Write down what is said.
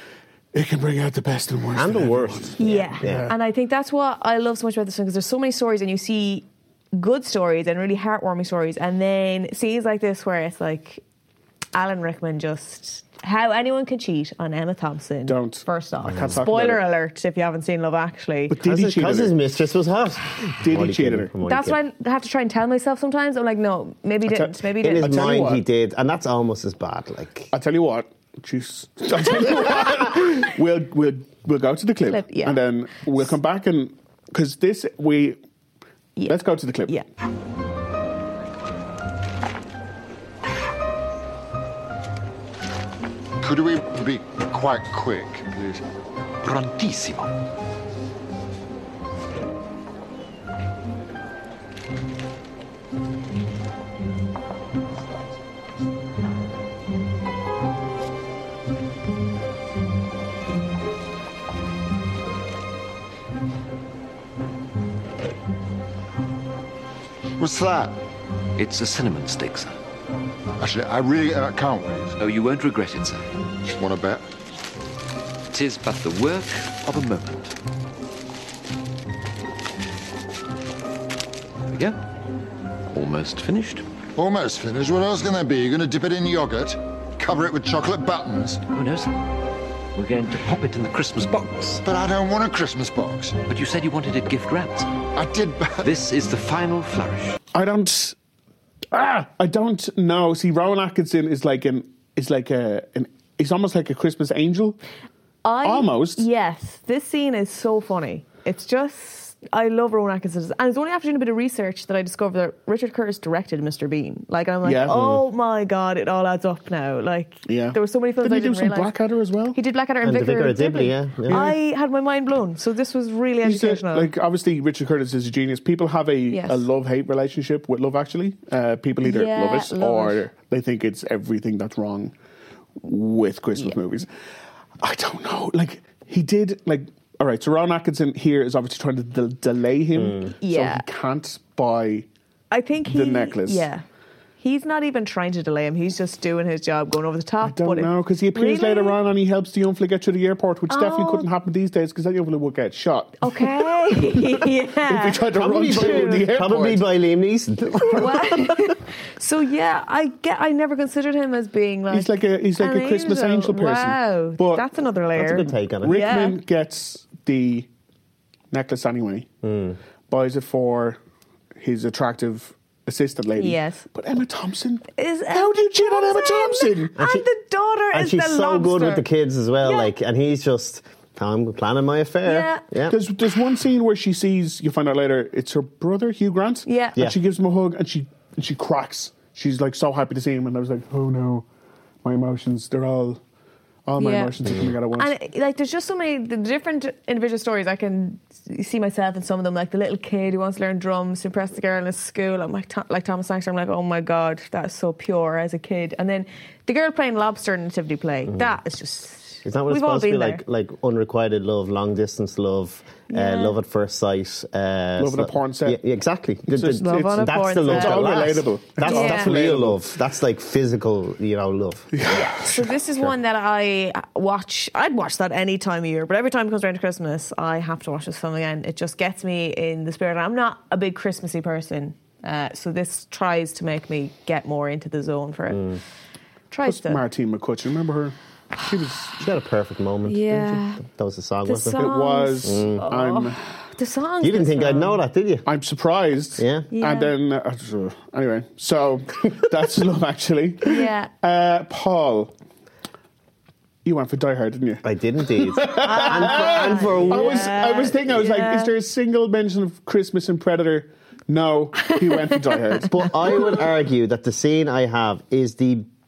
it can bring out the best and worst. And in the everyone. worst. Yeah. Yeah. And I think that's what I love so much about this one because there's so many stories and you see good stories and really heartwarming stories and then scenes like this where it's like Alan Rickman just how anyone can cheat on Emma Thompson. Don't. First off. I can't talk Spoiler about alert if you haven't seen Love Actually. But did Because he his, cheat? on 'cause his her? mistress was hot. Did he Only cheat at kidding, her? I'm only that's kidding. what I have to try and tell myself sometimes. I'm like, no, maybe tell- didn't. Maybe didn't. In his I tell you mind, he what. did, and that's almost as bad. Like, I tell you what, juice. I tell you what, we'll we'll we'll go to the clip, Clip, yeah. and then we'll come back and because this we Yeah. let's go to the clip. Yeah. Could we be quite quick, please? Prontissimo. What's that? It's a cinnamon stick, sir. Actually, I really uh, can't wait. Oh, you won't regret it, sir. Want to bet? Tis but the work of a moment. There we go. Almost finished. Almost finished. What else can there be? You're going to dip it in yogurt, cover it with chocolate buttons. Oh, no, sir. We're going to pop it in the Christmas box. But I don't want a Christmas box. But you said you wanted it gift wrapped. sir. I did. But This is the final flourish. I don't. Ah, I don't know. See, Rowan Atkinson is like an is like a an he's almost like a Christmas angel. I, Almost. Yes. This scene is so funny. It's just, I love Rowan Atkinson. And it's only after doing a bit of research that I discovered that Richard Curtis directed Mr. Bean. Like, I'm like, Yeah. Mm-hmm. oh my God, it all adds up now. Like, Yeah. there were so many films Didn't I he do didn't some realize. Blackadder as well? He did Blackadder and, And the Vicar, Vicar of of Dibley, Dibley. yeah, yeah. I had my mind blown. So this was really He's a- educational. like obviously Richard Curtis is a genius. People have a, Yes. a love hate relationship with Love Actually. Uh, people either Yeah, love it love or it. they think it's everything that's wrong with Christmas movies. I don't know. Like he did like all right. So Ron Atkinson here is obviously trying to de- delay him, so Yeah. he can't buy. I think he, the necklace. Yeah. He's not even trying to delay him. He's just doing his job, going over the top. I don't but it- know because he appears Really? later on and he helps the young fella get through the airport, which definitely Oh. couldn't happen these days because that young fella would get shot. Okay. yeah. If he tried to run probably, through the by, airport. probably by Liam Neeson. Well, so yeah, I get. I never considered him as being like. He's like a he's like an a Christmas angel, person. Wow, But that's another layer. That's a good take on it. Rickman Yeah. gets the necklace anyway. Buys it for his attractive assistant lady. Yes. but Emma Thompson. Is How do you cheat on Emma Thompson? And, she- the daughter and is she's the so good with lobster. the kids as well. Yeah. Like, and he's just I'm planning my affair. Yeah. There's there's one scene where she sees you find out later it's her brother Hugh Grant. Yeah. and Yeah. she gives him a hug and she and she cracks. She's like so happy to see him, and I was like, oh no, my emotions they're all all my Yeah. emotions are coming out at once. And like, there's just so many the different individual stories. I can see myself in some of them. Like the little kid who wants to learn drums to impress the girl in his school. I'm like, Tho- like Thomas Sangster. I'm like, oh my god, that's so pure as a kid. And then the girl playing lobster in nativity play. That is just. Mm-hmm. Is that what it's We've all supposed to be been there. like? Like unrequited love, long distance love, Yeah. uh, love at first sight, uh, Love at a porn set. Yeah, yeah, exactly. The- just the- love on a that's porn the love set. It's that all lasts. relatable. That's, It's that's all real relatable. love. That's like physical, you know, love. So this is one that I watch. I'd watch that any time of year, but every time it comes around to Christmas, I have to watch this film again. It just gets me in the spirit. I'm not a big Christmassy person, uh, so this tries to make me get more into the zone for it. Mm. Tries to. Martine McCutcheon, remember her? She was She had a perfect moment. didn't Yeah. she? That was the song, The wasn't It song. it? was. I'm. The songs. You didn't in think this I'd film. know that, did you? I'm surprised. Yeah. Yeah. And then uh, anyway, so that's love actually. Yeah. Uh, Paul, you went for Die Hard, didn't you? I did indeed. and for, and for I once, was. I was thinking. I was Yeah. like, is there a single mention of Christmas and Predator? No, he went for Die Hard. But I would argue that the scene I have is the